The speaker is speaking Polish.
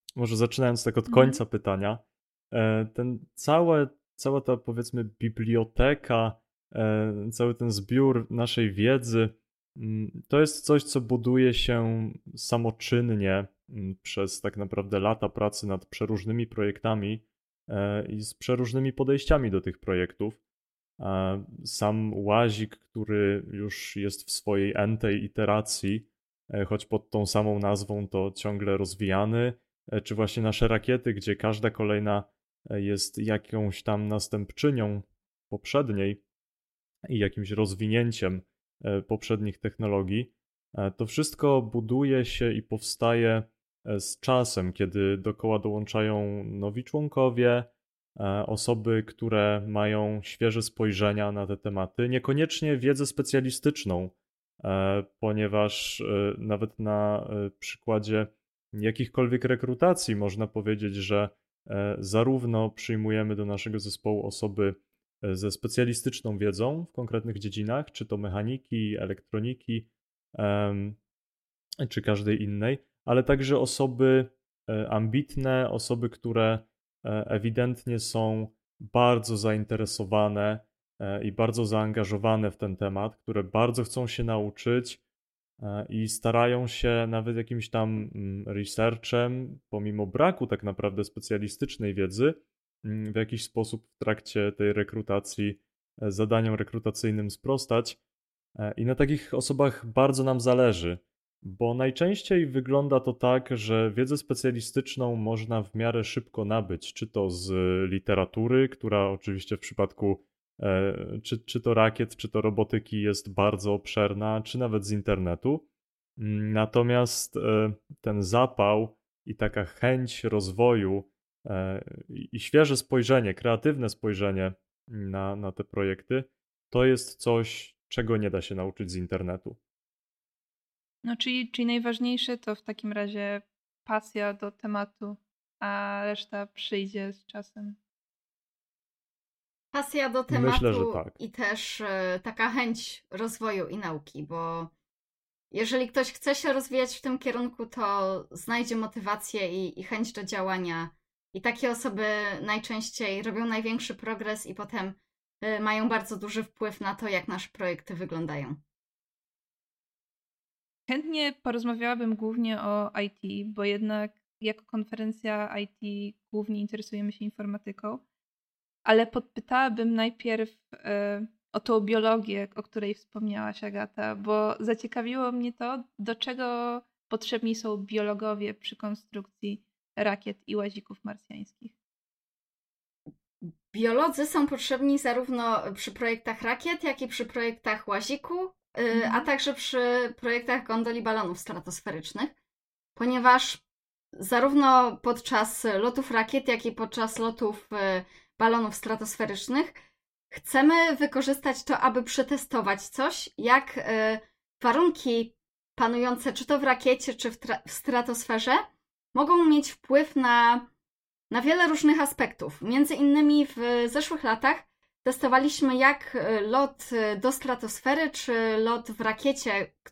może zaczynając tak od mhm. końca pytania, e, ten całe, cała ta powiedzmy biblioteka, e, cały ten zbiór naszej wiedzy, mm, to jest coś, co buduje się samoczynnie przez tak naprawdę lata pracy nad przeróżnymi projektami e, i z przeróżnymi podejściami do tych projektów. Sam łazik, który już jest w swojej entej iteracji, e, choć pod tą samą nazwą, to ciągle rozwijany, e, czy właśnie nasze rakiety, gdzie każda kolejna jest jakąś tam następczynią poprzedniej i jakimś rozwinięciem poprzednich technologii. To wszystko buduje się i powstaje E, z czasem, kiedy do koła dołączają nowi członkowie, e, osoby, które mają świeże spojrzenia na te tematy, niekoniecznie wiedzę specjalistyczną, e, ponieważ nawet na przykładzie jakichkolwiek rekrutacji można powiedzieć, że zarówno przyjmujemy do naszego zespołu osoby ze specjalistyczną wiedzą w konkretnych dziedzinach, czy to mechaniki, elektroniki, czy każdej innej, ale także osoby e, ambitne, osoby, które e, ewidentnie są bardzo zainteresowane e, i bardzo zaangażowane w ten temat, które bardzo chcą się nauczyć i starają się nawet jakimś tam mm, researchem, pomimo braku tak naprawdę specjalistycznej wiedzy, mm, w jakiś sposób w trakcie tej rekrutacji zadaniom rekrutacyjnym sprostać. I na takich osobach bardzo nam zależy. Bo najczęściej wygląda to tak, że wiedzę specjalistyczną można w miarę szybko nabyć, czy to z literatury, która oczywiście w przypadku e, czy, czy to rakiet, czy to robotyki jest bardzo obszerna, czy nawet z internetu. Natomiast e, ten zapał i taka chęć rozwoju e, i świeże spojrzenie, kreatywne spojrzenie na, na te projekty to jest coś, czego nie da się nauczyć z internetu. No, czyli, czyli najważniejsze to w takim razie pasja do tematu, a reszta przyjdzie z czasem. Pasja do tematu Myślę, że tak. i też e, taka chęć rozwoju i nauki, bo jeżeli ktoś chce się rozwijać w tym kierunku, to znajdzie motywację i, i chęć do działania. I takie osoby najczęściej robią największy progres i potem y, mają bardzo duży wpływ na to, jak nasze projekty wyglądają. Chętnie porozmawiałabym głównie o IT, bo jednak jako konferencja IT głównie interesujemy się informatyką, ale podpytałabym najpierw y, o tą biologię, o której wspomniałaś, Agata, bo zaciekawiło mnie to, do czego potrzebni są biologowie przy konstrukcji rakiet i łazików marsjańskich. Biolodzy są potrzebni zarówno przy projektach rakiet, jak i przy projektach łaziku. A także przy projektach gondoli balonów stratosferycznych, ponieważ zarówno podczas lotów rakiet, jak i podczas lotów y, balonów stratosferycznych Chcemy wykorzystać to, aby przetestować coś, jak y, warunki panujące czy to w rakiecie, czy w, w stratosferze mogą mieć wpływ na, na wiele różnych aspektów. Między innymi w zeszłych latach testowaliśmy, jak y, lot y, do stratosfery, czy lot w rakiecie,